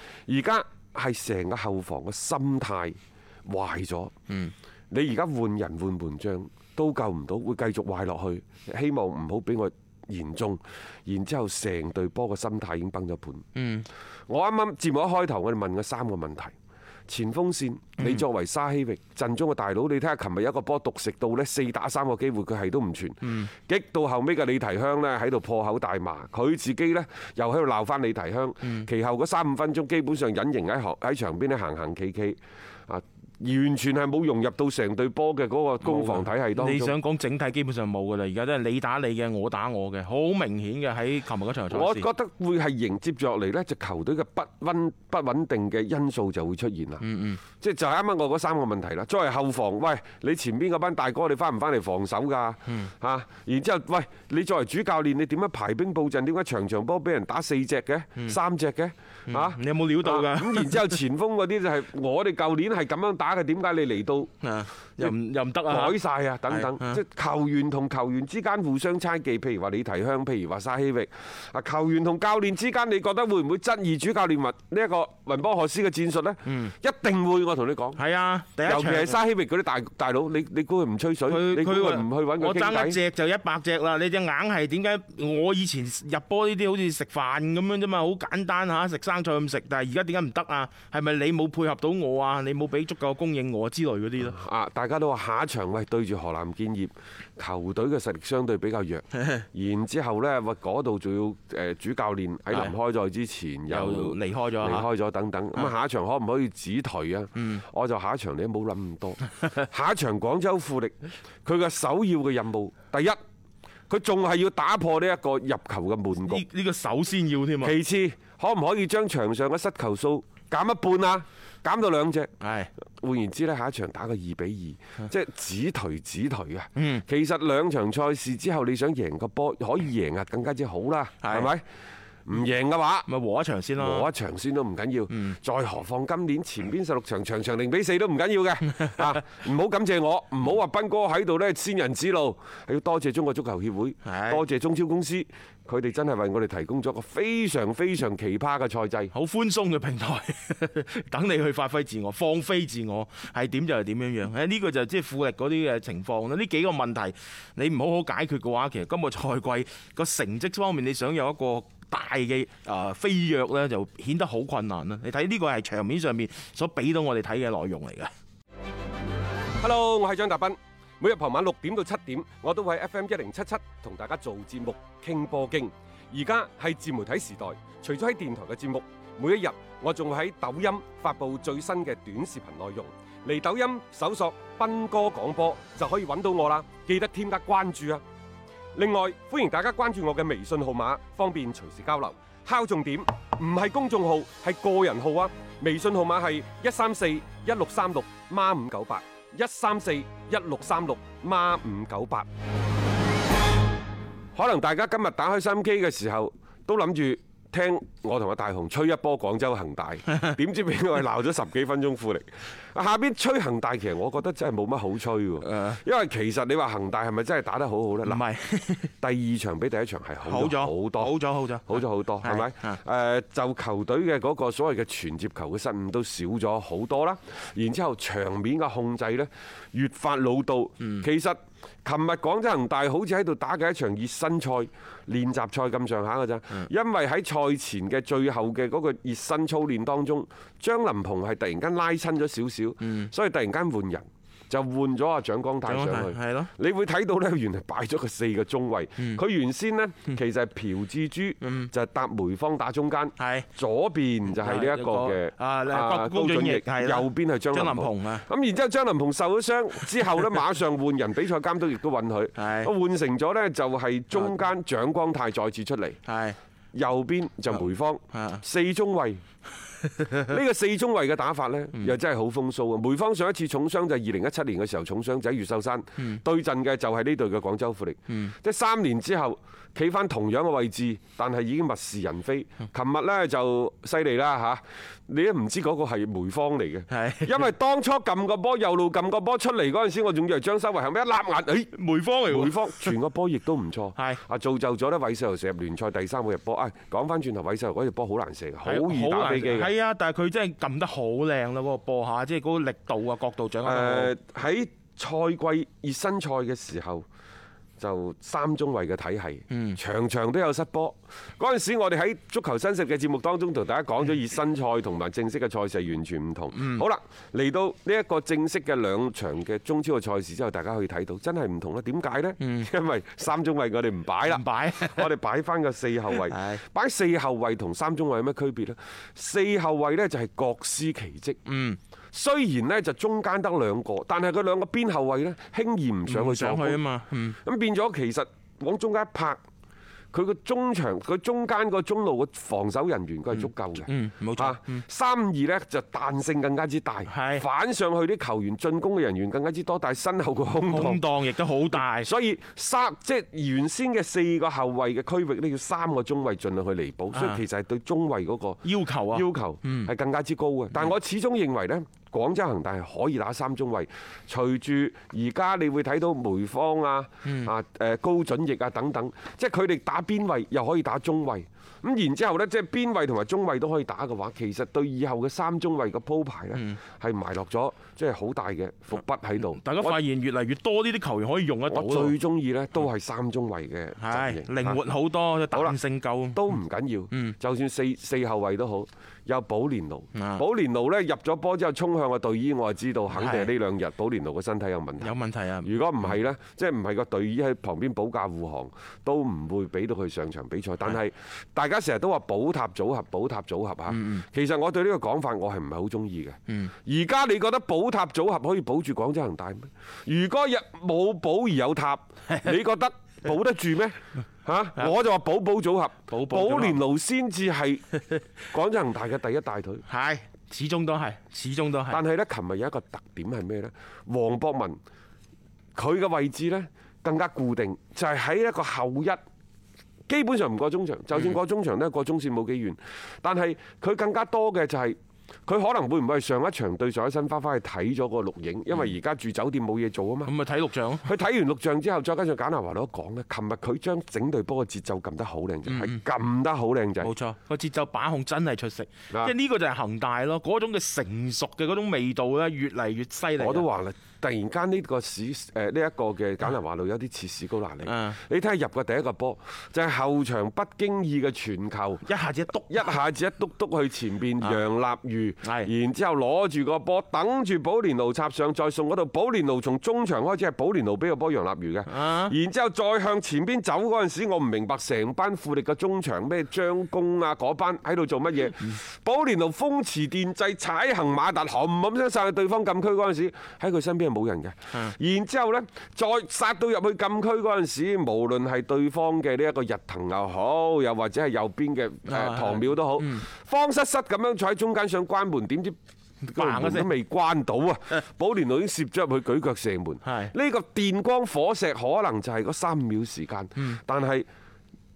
而家係成個後防嘅心態壞咗。你而家換人換門將都救唔到，會繼續壞落去。希望唔好俾我言中，然之後成隊波嘅心態已經崩咗盤。我啱啱節目一開頭，我哋問咗三個問題。前鋒線，你作為沙希域陣中嘅大佬，你睇下琴日有一個波獨食到呢四打三個機會，佢係都唔傳，激到後尾嘅李提香呢喺度破口大罵，佢自己呢又喺度鬧翻李提香。其後嗰三五分鐘基本上隱形喺行喺場邊咧行行企企啊，完全係冇融入到成隊波嘅嗰個攻防體系當你中。想講整體基本上冇噶啦，而家都係你打你嘅，我打我嘅，好明顯嘅喺琴日嗰場賽我事。覺得會係迎接落嚟呢，就球隊嘅不穩不穩定嘅因素就會出現啦。嗯即係就係啱啱我嗰三個問題啦。作為後防，喂，你前邊嗰班大哥，你翻唔翻嚟防守㗎？嗯嚇，然之後，喂，你作為主教練，你點樣排兵布陣？點解場場波俾人打四隻嘅、三隻嘅？嚇，嗯你有冇料到㗎啊咁然之後前鋒嗰啲就係 我哋舊年係咁樣打嘅，點解你嚟到？啊又唔又唔得啊改！晒啊！等等係啊，即係球員同球員之間互相猜忌。譬如話李提香，譬如話沙希域啊，球員同教練之間，你覺得會唔會質疑主教練雲呢一個雲波學斯嘅戰術呢？嗯一定會，我同你講。係啊，第一尤其係場沙希域嗰啲大大佬，你你估佢唔吹水？佢你估佢佢話唔去揾佢我爭一傾偈？隻就一百隻啦，你隻硬係點解？我以前入波呢啲好似食飯咁樣啫嘛，好簡單嚇，食生菜咁食。但係而家點解唔得啊？係咪你冇配合到我啊？你冇俾足夠嘅供應我之類嗰啲咯？啊！大家都話下一場喂對住河南建業，球隊嘅實力相對比較 弱，然之後呢，喂嗰度仲要誒主教練喺臨開賽之前又又離開咗啊離嚇開咗等等。咁啊下一場可唔可以止退啊？嗯我就下一場你都冇諗咁多。 下一場廣州富力，佢嘅首要嘅任務，第一，佢仲係要打破呢一個入球嘅悶局呢。呢個首先要添啊！其次，可唔可以將場上嘅失球數減一半啊？減到兩隻。係換言之咧，下一場打個二比啊二，即係止頹止頹啊！嗯其實兩場賽事之後，你想贏個波可以贏啊，更加之好啦，係嗯係咪？唔贏嘅話，咪和一場先咯和。一場先都唔緊要。嗯再何況今年前邊十六場場場零比四都唔緊要嘅 啊！唔好感謝我，唔好話斌哥喺度呢先人指路，係要多謝中國足球協會，係多謝中超公司，佢哋真係為我哋提供咗一個非常非常奇葩嘅賽制。好寬鬆嘅平台， 等你去發揮自我，放飛自我，係點就係點樣樣。誒，呢個就即係富力嗰啲嘅情況啦。呢幾個問題你唔好好解決嘅話，其實今個賽季個成績方面，你想有一個大嘅誒飛躍呢，就顯得好困難啦。你睇呢個係場面上面所俾到我哋睇嘅內容嚟嘅。 Hello，我係張達斌。每日傍晚六點到七點，我都會喺 FM 一零七七同大家做節目傾波經。而家係自媒體時代，除咗喺電台嘅節目，每一日我仲會喺抖音發布最新嘅短視頻內容。嚟抖音搜索斌哥廣播就可以揾到我啦，記得添加關注啊！另外，歡迎大家關注我嘅微信號碼，方便隨時交流。敲重點，唔係公眾號，係個人號啊！微信號碼係一三四一六三六孖五九八一三四一六三六孖五九八。可能大家今日打開心機嘅時候，都諗住聽我同阿大雄吹一波廣州恒大，點知俾我哋鬧咗十幾分鐘富力。下邊吹恒大，其實我覺得真係冇乜好吹喎誒，因為其實你話恒大係咪真係打得好好呢？唔嗱，係第二場比第一場係好好咗咗好多，好咗好咗好咗好多，係係係咪？誒，就球隊嘅嗰個所謂嘅傳接球嘅失誤都少咗好多啦。然之後場面嘅控制呢，越發老道。嗯其實琴日廣州恒大好似喺度打嘅一場熱身賽、練習賽咁上下㗎咋，嗯因為喺賽前嘅最後嘅嗰個熱身操練當中，張林鵬係突然間拉親咗少少，所以突然間換人。就換咗阿蔣光太上嗯蔣光去，太係咯你會睇到呢，原來擺咗個四個中衞。嗯佢原先呢，其實係朴志洙，就係搭梅芳打中間，係嗯左邊就係呢一個嘅啊啊高準翼係啦右邊係張林張林鵬鵬啊。咁然之後張林鵬受咗傷之後呢，馬上換人，比賽監督亦都允許，係換成咗呢，就係中間蔣光太再次出嚟，係右邊就梅芳啊，四中 衞。呢個四中衞嘅打法呢，嗯又真係好風騷啊！梅芳上一次重傷就係二零一七年嘅時候重傷，就喺越秀山嗯對陣嘅就係呢隊嘅廣州富力。即係三年之後企翻同樣嘅位置，但係已經物是人非。嗯琴日呢就犀利啦嚇，你都唔知嗰個係梅芳嚟嘅。係因為當初撳個波右路撳個波出嚟嗰陣時，我仲以為張修維後尾一擸眼，誒、梅芳嚟梅喎，方傳個波亦都唔錯， 係啊造就咗咧韋世豪射入聯賽第三個入波。啊講翻轉頭，韋世豪嗰條波好難射嘅，好易打飛機嘅。係啊，但係佢真係撳得好靚咯，嗰個波下，即係嗰個力度啊、角度掌握得誒好。喺賽季熱身賽嘅時候。就三中衞嘅體系，嗯場場都有失波。嗰陣時，我哋喺足球新勢力嘅節目當中同大家講咗熱身賽同埋正式嘅賽事係完全唔同。嗯好啦，嚟到呢一個正式嘅兩場嘅中超嘅賽事之後，大家可以睇到真係唔同啦。點解呢？ 因為三中衞我哋唔擺啦嗯唔，擺 我哋擺翻個四後 係衞，擺四後衞同三中衞有咩區別呢？四後衞呢就係各司其職。嗯，雖然呢就中間得兩個，但係佢兩個邊後衞呢，輕易唔上去上助去啊攻。嘛，嗯，咁變咗其實往中間一拍，佢個中場佢中間個中路嘅防守人員佢係足夠嘅。嗯冇錯啊三二呢就彈性更加之大，係反上去啲球員進攻嘅人員更加之多，但係身後個空檔空。檔亦都好大，所以三即係原先嘅四個後衞嘅區域呢，要三個中衞盡量去彌補，啊所以其實係對中衞嗰個要求啊，要求係更加之高嘅。嗯但係我始終認為呢，廣州恒大係可以打三中衞。隨住而家你會睇到梅芳啊、嗯啊誒高準翼啊等等，即係佢哋打邊衞又可以打中衞。咁然之後呢，即係邊衞同埋中衞都可以打嘅話，其實對以後嘅三中衞嘅鋪排呢，係埋落咗即係好大嘅伏筆喺度。嗯大家我發現越嚟越多呢啲球員可以用得到我咯，最中意呢都係三中衞嘅陣係型，靈活好多，好啦彈性夠，都唔緊嗯要。就算四四後衞都好，有保連奴啊，保連奴呢入咗波之後衝向個隊醫，我就知道肯定係呢係兩日保連奴個身體有問題有。問題啊，如果唔係呢，即係唔係個隊醫喺旁邊保駕護航，都唔會俾到佢上場比賽。但係大家成日都話寶塔組合、寶塔組合嚇，嗯其實我對呢個講法我係唔係好中意嘅。而家你覺得寶塔組合可以保住廣州恒大咩？如果日冇寶而有 塔，你覺得保得住咩？嚇！我就話寶寶組合，寶啊寶組寶合連奴先至係廣州恒大嘅第一大腿。係，啊始終都係，始終都係但，係呢，琴日有一個特點係咩呢？黃博文佢嘅位置呢更加固定，就係喺一個後一基本上唔過中場，就算過中場咧，過中線冇幾遠。但係佢更加多嘅就係、佢可能會唔會係上一場對上一身花花去睇咗個錄影，因為而家住酒店冇嘢做啊嘛咁。咪睇錄像咯。佢睇完錄像之後，再加上簡拿華都講咧，琴日佢將整隊波嘅節奏撳得好靚仔，係撳得好靚仔。冇錯，個節奏把控真係出色，即啊係呢個就係恒大咯，嗰種嘅成熟嘅嗰種味道咧，越嚟越犀利。啊我都話啦，突然間呢個史誒呢一個嘅簡拿華路有啲似史高拿利嗯。你睇下入嘅第一個波就係、後場不經意嘅傳球。一下子一篤一下子一篤篤去前邊楊立瑜，啊係然之後攞住個波，等住保連奴插上，再送嗰度。保連奴從中場開始係保連奴俾個波楊立瑜嘅，啊然之後再向前邊走嗰陣時，我唔明白成班富力嘅中場咩張公啊嗰班喺度做乜嘢？保連奴風馳電掣踩行馬達，冚冚聲散去對方禁區嗰陣時，喺佢身邊係冇人嘅。啊然之後呢，再殺到入去禁區嗰陣時，無論係對方嘅呢一個日騰又好，又或者係右邊嘅誒啊唐淼都好，方失失咁樣坐喺中間想關門，點知個嘭一門聲都未關到啊！保連奴已經攝咗入去舉腳射門，係呢個電光火石可能就係嗰三秒時間，但係。